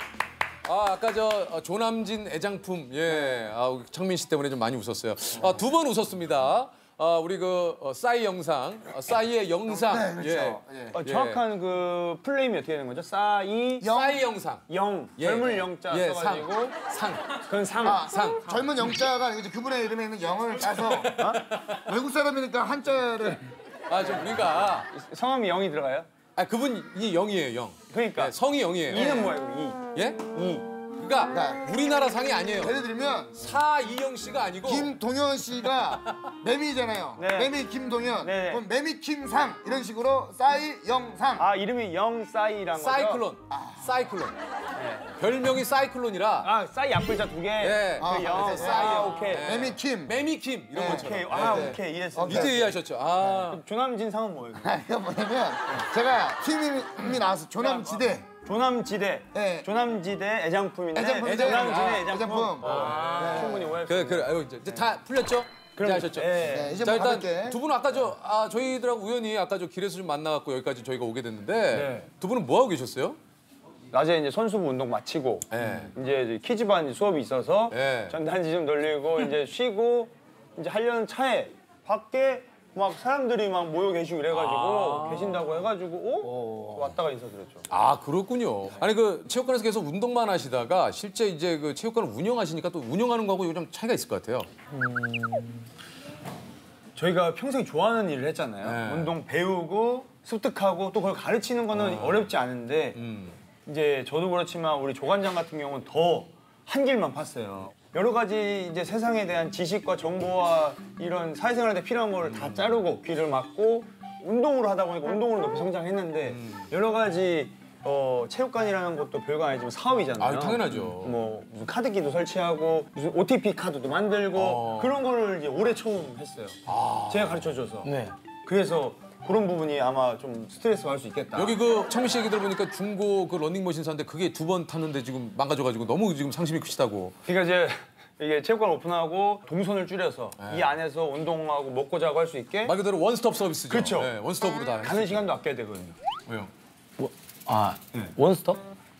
아 아까 저 어, 조남진 애장품 예, 아, 우리 창민 씨 때문에 좀 많이 웃었어요. 아, 두 번 웃었습니다. 아, 우리 그 어, 싸이 영상, 어, 싸이의 영상, 네, 그렇죠. 예. 어, 정확한 그 플레임이 어떻게 되는 거죠? 싸이 예, 싸이 영상, 영, 예. 젊은 영자 예, 써가지고 상, 그건 상. 아, 상. 젊은 영자가 이제 그분의 이름에 있는 영을 따서 어? 외국 사람이니까 한자를 아, 좀 우리가 성함이 영이 들어가요? 아 그분이 영이에요, 영. 그러니까 네, 성이 영이에요. 이는 뭐예요? 예? 이. 이. 그러니까 네. 우리나라 상이 아니에요. 예를 들면 사이영 씨가 아니고 김동현 씨가 매미잖아요. 네. 매미 김동현. 네. 그럼 매미 김상 이런 식으로 싸이 영상. 아, 이름이 영 싸이란 거죠? 사이클론, 사이클론. 별명이 사이클론이라 아, 싸이 앞글자 두 개. 예. 아, 그 영. 그래서 아, 싸이. 오케이. 네. 매미 김. 매미킴 이런 네. 것처럼. 오케이. 아, 네. 오케이. 이해했습니다. 이제 이해하셨죠? 아. 조남진 상은 뭐예요? 아, 이거 뭐냐면 제가 팀이 나와서 조남지대. 조남지대. 네. 조남지대 애장품인데 애장품. 조남지대 아, 애장품. 애장품. 아, 충분히 오해할 수 그, 있는. 그, 아유, 이제, 이제 다 풀렸죠? 이제 하셨죠? 예. 네, 이제 자뭐 일단 가볼게. 두 분은 아까 저 아, 저희들하고 우연히 아까 저 길에서 좀 만나갖고 여기까지 저희가 오게 됐는데 네. 두 분은 뭐 하고 계셨어요? 낮에 이제 선수부 운동 마치고 네. 이제 이제 키즈반 수업이 있어서 네. 전단지 좀 돌리고 이제 쉬고 이제 하려는 차에 밖에 막 사람들이 막 모여 계시고 이래가지고 계신다고 해가지고 어? 왔다가 인사드렸죠. 아 그렇군요. 아니 그 체육관에서 계속 운동만 하시다가 실제 이제 그 체육관을 운영하시니까 또 운영하는 거하고 요즘 차이가 있을 것 같아요. 저희가 평생 좋아하는 일을 했잖아요. 네. 운동 배우고 습득하고 또 그걸 가르치는 거는 어 렵지 않은데 음. 이제 저도 그렇지만 우리 조관장 같은 경우는 더 한 길만 팠어요. 여러 가지 이제 세상에 대한 지식과 정보와 이런 사회생활에 필요한 거를 다 자르고 귀를 막고 운동으로 하다 보니까 운동으로 높이 성장했는데 여러 가지 어, 체육관이라는 것도 별거 아니지만 사업이잖아요. 아 당연하죠. 뭐 무슨 카드기도 설치하고 무슨 OTP 카드도 만들고 어. 그런 거를 이제 올해 처음 했어요. 제가 가르쳐 줘서. 네. 그래서 그런 부분이 아마 좀 스트레스 받을 수 있겠다. 여기 그 창민 씨 얘기 들어보니까 중고 그 런닝머신 샀는데 그게 두 번 탔는데 지금 망가져가지고 너무 지금 상심이 크시다고. 그러니까 이제 이게 체육관 오픈하고 동선을 줄여서 네. 이 안에서 운동하고 먹고 자고 할 수 있게 말 그대로 원스톱 서비스죠. 그렇죠. 네, 원스톱으로 다. 가는 시간도 아껴야 되거든요. 왜요? 아, 원스톱?